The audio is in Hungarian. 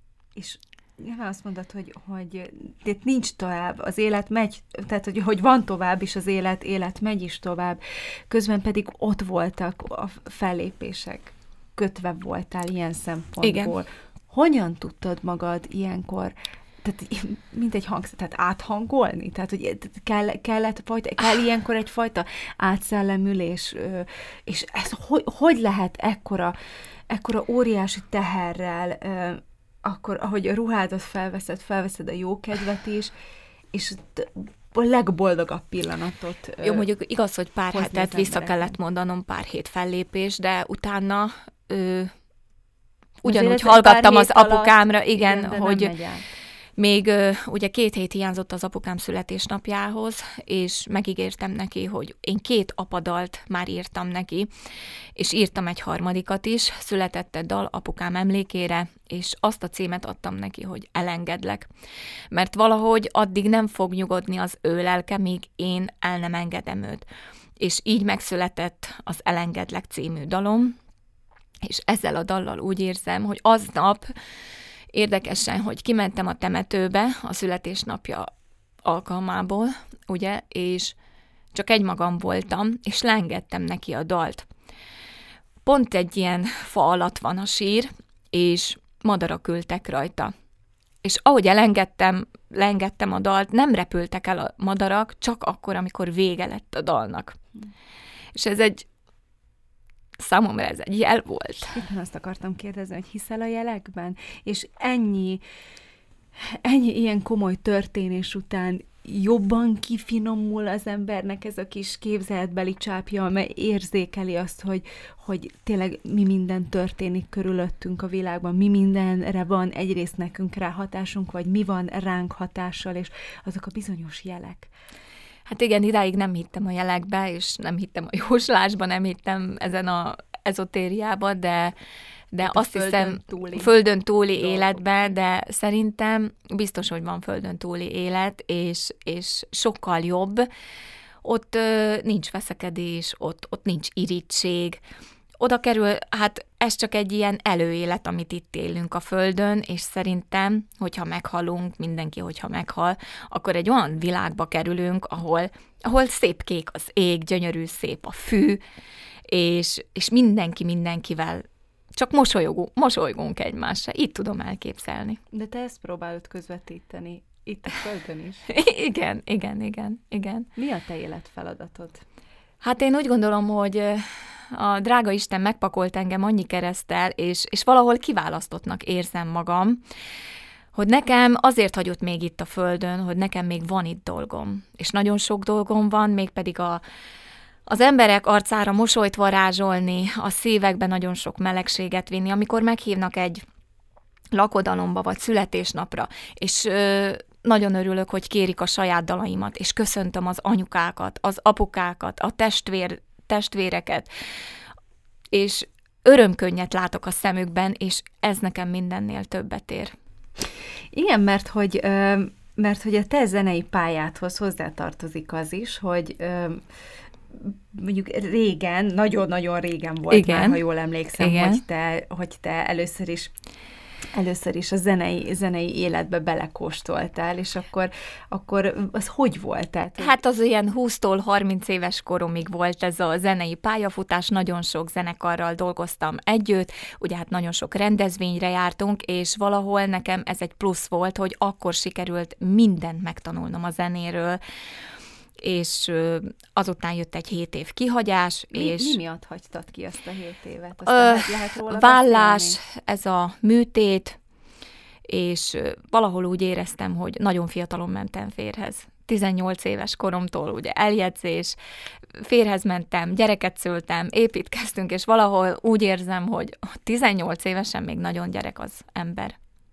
és nyilván azt mondod, hogy, hogy itt nincs tovább, az élet megy, tehát hogy, hogy van tovább is az élet, élet megy is tovább, közben pedig ott voltak a fellépések, kötve voltál ilyen szempontból. Igen. Hogyan tudtad magad ilyenkor tehát mint egy hang, tehát áthangolni, tehát hogy kell, kellett fajta, kell ilyenkor egyfajta átszellemülés, és ez hogy, hogy lehet ekkora, ekkora óriási teherrel akkor ahogy a ruhádat felveszed, felveszed a jó kedvet is, és a legboldogabb pillanatot. Jó, mondjuk igaz, hogy pár hetet vissza kellett mondanom, pár hét fellépés, de utána ö, ugyanúgy hallgattam az apukámra, alatt, igen, igen hogy még ugye két hét hiányzott az apukám születésnapjához, és megígértem neki, hogy én két apadalt már írtam neki, és írtam egy harmadikat is, született egy dal apukám emlékére, és azt a címet adtam neki, hogy elengedlek. Mert valahogy addig nem fog nyugodni az ő lelke, míg én el nem engedem őt. És így megszületett az Elengedlek című dalom, és ezzel a dallal úgy érzem, hogy aznap Érdekesen, hogy kimentem a temetőbe a születésnapja alkalmából, ugye, és csak egymagam voltam, és lengettem neki a dalt. Pont egy ilyen fa alatt van a sír, és madarak ültek rajta. És ahogy elengedtem, lengettem a dalt, nem repültek el a madarak, csak akkor, amikor vége lett a dalnak. Hmm. És ez egy számomra ez egy jel volt. Éppen azt akartam kérdezni, hogy hiszel a jelekben? És ennyi, ennyi ilyen komoly történés után jobban kifinomul az embernek ez a kis képzeletbeli csápja, amely érzékeli azt, hogy, hogy tényleg mi minden történik körülöttünk a világban, mi mindenre van egyrészt nekünk rá hatásunk, vagy mi van ránk hatással, és azok a bizonyos jelek. Hát igen, idáig nem hittem a jelekbe, és nem hittem a jóslásba, nem hittem ezen a ezotériába, de de hát azt földön hiszem, túli földön túli dolgok. életbe, de szerintem biztos, hogy van földön túli élet, és, és sokkal jobb. Ott ö, nincs veszekedés, ott, ott nincs irítség, oda kerül, hát ez csak egy ilyen előélet, amit itt élünk a Földön, és szerintem, hogyha meghalunk, mindenki, hogyha meghal, akkor egy olyan világba kerülünk, ahol, ahol szép kék az ég, gyönyörű szép a fű, és, és mindenki mindenkivel csak mosolyogunk, mosolygunk egymásra. Így tudom elképzelni. De te ezt próbálod közvetíteni itt a Földön is. igen, igen, igen, igen. Mi a te életfeladatod? Hát én úgy gondolom, hogy a drága Isten megpakolt engem annyi keresztel, és, és valahol kiválasztottnak érzem magam, hogy nekem azért hagyott még itt a Földön, hogy nekem még van itt dolgom. És nagyon sok dolgom van, mégpedig a, az emberek arcára mosolyt varázsolni, a szívekbe nagyon sok melegséget vinni, amikor meghívnak egy lakodalomba vagy születésnapra, és ö, nagyon örülök, hogy kérik a saját dalaimat, és köszöntöm az anyukákat, az apukákat, a testvér, testvéreket, és örömkönnyet látok a szemükben, és ez nekem mindennél többet ér. Igen, mert hogy, mert hogy a te zenei pályádhoz hozzátartozik az is, hogy mondjuk régen, nagyon-nagyon régen volt Igen. már, ha jól emlékszem, Igen. hogy te, hogy te először is először is a zenei, zenei életbe belekóstoltál, és akkor, akkor az hogy volt? Tehát. Hát az ilyen 20-tól 30 éves koromig volt ez a zenei pályafutás, nagyon sok zenekarral dolgoztam együtt, ugye hát nagyon sok rendezvényre jártunk, és valahol nekem ez egy plusz volt, hogy akkor sikerült mindent megtanulnom a zenéről, és azután jött egy hét év kihagyás. Mi, és mi miatt hagytad ki azt a hét évet? Azt ö, lehet, lehet róla vállás, beszélni? ez a műtét, és valahol úgy éreztem, hogy nagyon fiatalon mentem férhez. 18 éves koromtól ugye eljegyzés, férhez mentem, gyereket szültem, építkeztünk, és valahol úgy érzem, hogy 18 évesen még nagyon gyerek az ember